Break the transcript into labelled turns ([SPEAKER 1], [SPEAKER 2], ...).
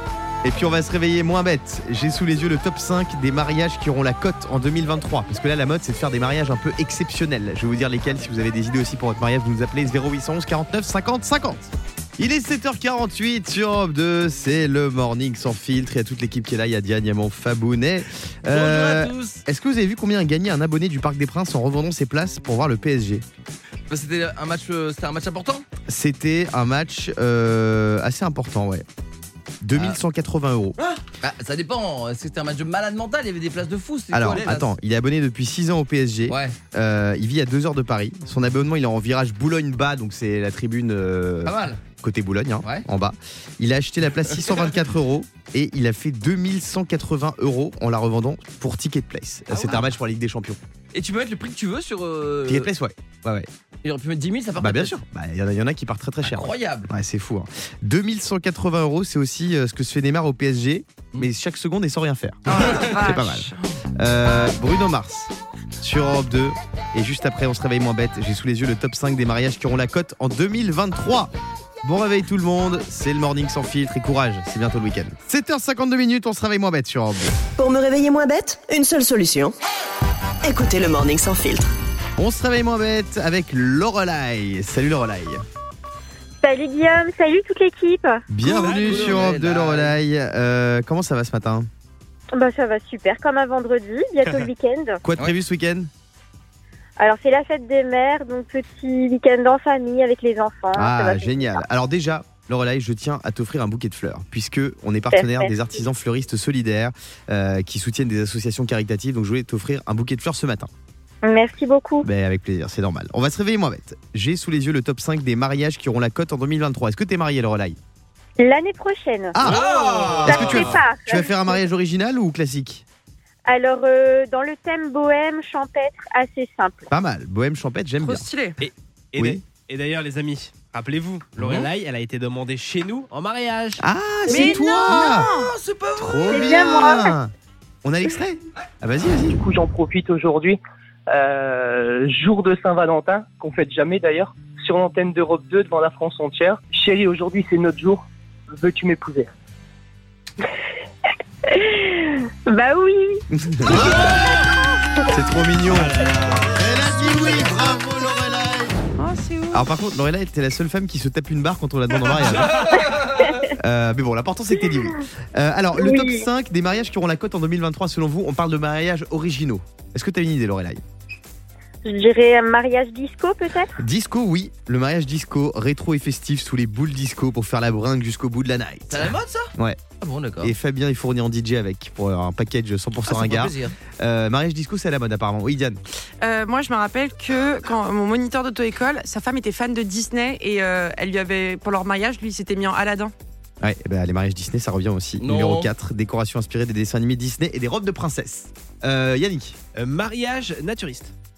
[SPEAKER 1] Et puis on va se réveiller moins bête. J'ai sous les yeux le top 5 des mariages qui auront la cote en 2023. Parce que là, la mode, c'est de faire des mariages un peu exceptionnels. Je vais vous dire lesquels. Si vous avez des idées aussi pour votre mariage, vous nous appelez 0811 49 50 50. Il est 7h48 sur Europe 2. C'est le morning sans filtre. Il y a toute l'équipe qui est là. Il y a Diane, il y a mon Fabounet. Euh,
[SPEAKER 2] Bonjour à tous.
[SPEAKER 1] Est-ce que vous avez vu combien a gagné un abonné du Parc des Princes en revendant ses places pour voir le PSG
[SPEAKER 2] Bah, c'était un match, euh, c'était un match important.
[SPEAKER 1] C'était un match euh, assez important, ouais. 2180 euros.
[SPEAKER 2] Ah, ça dépend. Est-ce que c'était un match de malade mental Il y avait des places de fou. c'était
[SPEAKER 1] Alors,
[SPEAKER 2] quoi, les places
[SPEAKER 1] attends, il est abonné depuis 6 ans au PSG.
[SPEAKER 2] Ouais.
[SPEAKER 1] Euh, il vit à 2 heures de Paris. Son abonnement, il est en virage Boulogne-Bas, donc c'est la tribune euh,
[SPEAKER 2] Pas mal.
[SPEAKER 1] côté Boulogne, hein,
[SPEAKER 2] Ah Ouais.
[SPEAKER 1] en bas. Il a acheté la place 624 euros et il a fait 2180 euros en la revendant pour Ticket Place.
[SPEAKER 2] Ah
[SPEAKER 1] C'était
[SPEAKER 2] ouais. Euh,
[SPEAKER 1] un match pour la Ligue des Champions.
[SPEAKER 2] Et tu peux mettre le prix que tu veux sur. euh,
[SPEAKER 1] Ticket Place, ouais. ouais, ouais.
[SPEAKER 2] Il aurait pu mettre 10 000, ça part
[SPEAKER 1] Bah,
[SPEAKER 2] pas
[SPEAKER 1] bien
[SPEAKER 2] de
[SPEAKER 1] sûr.
[SPEAKER 2] tête.
[SPEAKER 1] Bah, Il y, en a- il y en a qui partent très très cher. ouais.
[SPEAKER 2] Incroyable.
[SPEAKER 1] Ouais, c'est fou. hein. 2180 euros, c'est aussi euh, ce que se fait Neymar au PSG, mais chaque seconde et sans rien faire. C'est
[SPEAKER 3] Ah,
[SPEAKER 1] pas mal. Euh, Bruno Mars sur Europe 2. Et juste après, on se réveille moins bête. J'ai sous les yeux le top 5 des mariages qui auront la cote en 2023. Bon réveil tout le monde, c'est le morning sans filtre et courage, c'est bientôt le week-end. 7h52 minutes, on se réveille moins bête sur Europe 2.
[SPEAKER 4] Pour me réveiller moins bête, une seule solution. Écoutez le Morning sans filtre.
[SPEAKER 1] On se réveille moins bête avec Lorelai. Salut Lorelai.
[SPEAKER 5] Salut Guillaume, salut toute l'équipe.
[SPEAKER 1] Bienvenue
[SPEAKER 2] Coucou,
[SPEAKER 1] sur Europe 2
[SPEAKER 2] Lorelai.
[SPEAKER 1] Lorelai. Euh, comment ça va ce matin
[SPEAKER 5] Bah ça va super, comme un vendredi, bientôt le week-end.
[SPEAKER 1] Quoi de
[SPEAKER 2] Ouais.
[SPEAKER 1] prévu ce week-end
[SPEAKER 5] Alors c'est la fête des mères, donc petit week-end en famille avec les enfants. ça
[SPEAKER 1] Ah,
[SPEAKER 5] va
[SPEAKER 1] génial. Alors déjà, Lorelai, je tiens à t'offrir un bouquet de fleurs, puisque on est partenaire
[SPEAKER 5] Parfait.
[SPEAKER 1] des artisans fleuristes solidaires euh, qui soutiennent des associations caritatives. Donc je voulais t'offrir un bouquet de fleurs ce matin.
[SPEAKER 5] Merci beaucoup.
[SPEAKER 1] Ben, avec plaisir, c'est normal. On va se réveiller moins bête. J'ai sous les yeux le top 5 des mariages qui auront la cote en 2023. Est-ce que t'es mariée, Lorelai
[SPEAKER 5] L'année prochaine.
[SPEAKER 1] Ah
[SPEAKER 5] Ça
[SPEAKER 1] Est-ce que
[SPEAKER 5] se
[SPEAKER 1] tu vas,
[SPEAKER 5] prépare.
[SPEAKER 1] tu vas faire un mariage original ou classique
[SPEAKER 5] Alors euh, dans le thème bohème, champêtre, assez simple.
[SPEAKER 1] Pas mal. Bohème champêtre, j'aime
[SPEAKER 3] Trop
[SPEAKER 1] bien.
[SPEAKER 3] stylé.
[SPEAKER 1] Oui.
[SPEAKER 6] Et
[SPEAKER 1] Mhm.
[SPEAKER 6] d'a- et d'ailleurs, les amis, rappelez-vous, Lorelai, elle a été demandée chez nous en mariage.
[SPEAKER 1] Ah, c'est
[SPEAKER 3] Mais
[SPEAKER 1] toi
[SPEAKER 2] Ah, c'est pas vrai.
[SPEAKER 1] Trop
[SPEAKER 5] C'est bien
[SPEAKER 1] bien On a l'extrait Ah, vas-y, vas-y.
[SPEAKER 7] Du coup, j'en profite aujourd'hui, euh, jour de Saint-Valentin, qu'on fête jamais d'ailleurs, sur l'antenne d'Europe 2 devant la France entière. Chérie, aujourd'hui c'est notre jour. Veux-tu m'épouser
[SPEAKER 5] Bah oui.
[SPEAKER 1] C'est trop mignon.
[SPEAKER 2] Ah
[SPEAKER 1] Elle a dit oui, bravo Lorelai.
[SPEAKER 3] Oh, c'est ouf.
[SPEAKER 1] Alors par contre, Lorelai était la seule femme qui se tape une barre quand on la demande en mariage. hein. Euh, mais bon, l'important c'est que t'es dit oui. Euh, alors, le
[SPEAKER 5] Oui.
[SPEAKER 1] top 5 des mariages qui auront la cote en 2023, selon vous, on parle de mariages originaux. Est-ce que t'as une idée, Lorelai
[SPEAKER 5] Je dirais un mariage disco peut-être.
[SPEAKER 1] Disco, oui. Le mariage disco, rétro et festif sous les boules disco pour faire la bringue jusqu'au bout de la night.
[SPEAKER 2] T'as la mode ça
[SPEAKER 1] Ouais.
[SPEAKER 2] Ah bon, d'accord.
[SPEAKER 1] Et Fabien est fourni en DJ avec pour un package 100%
[SPEAKER 2] Ah, ça me fait
[SPEAKER 1] ringard.
[SPEAKER 2] plaisir.
[SPEAKER 1] Euh, mariage disco, c'est à la mode apparemment. Oui, Diane.
[SPEAKER 3] Euh, moi, je me rappelle que quand mon moniteur d'auto-école, sa femme était fan de Disney et euh, elle lui avait, pour leur mariage, lui, il s'était mis en Aladdin.
[SPEAKER 1] Ouais, eh ben, les mariages Disney, ça revient aussi.
[SPEAKER 2] Non.
[SPEAKER 1] Numéro 4, décoration inspirée des dessins animés Disney et des robes de princesse. Euh, Yannick,
[SPEAKER 6] Euh, mariage naturiste.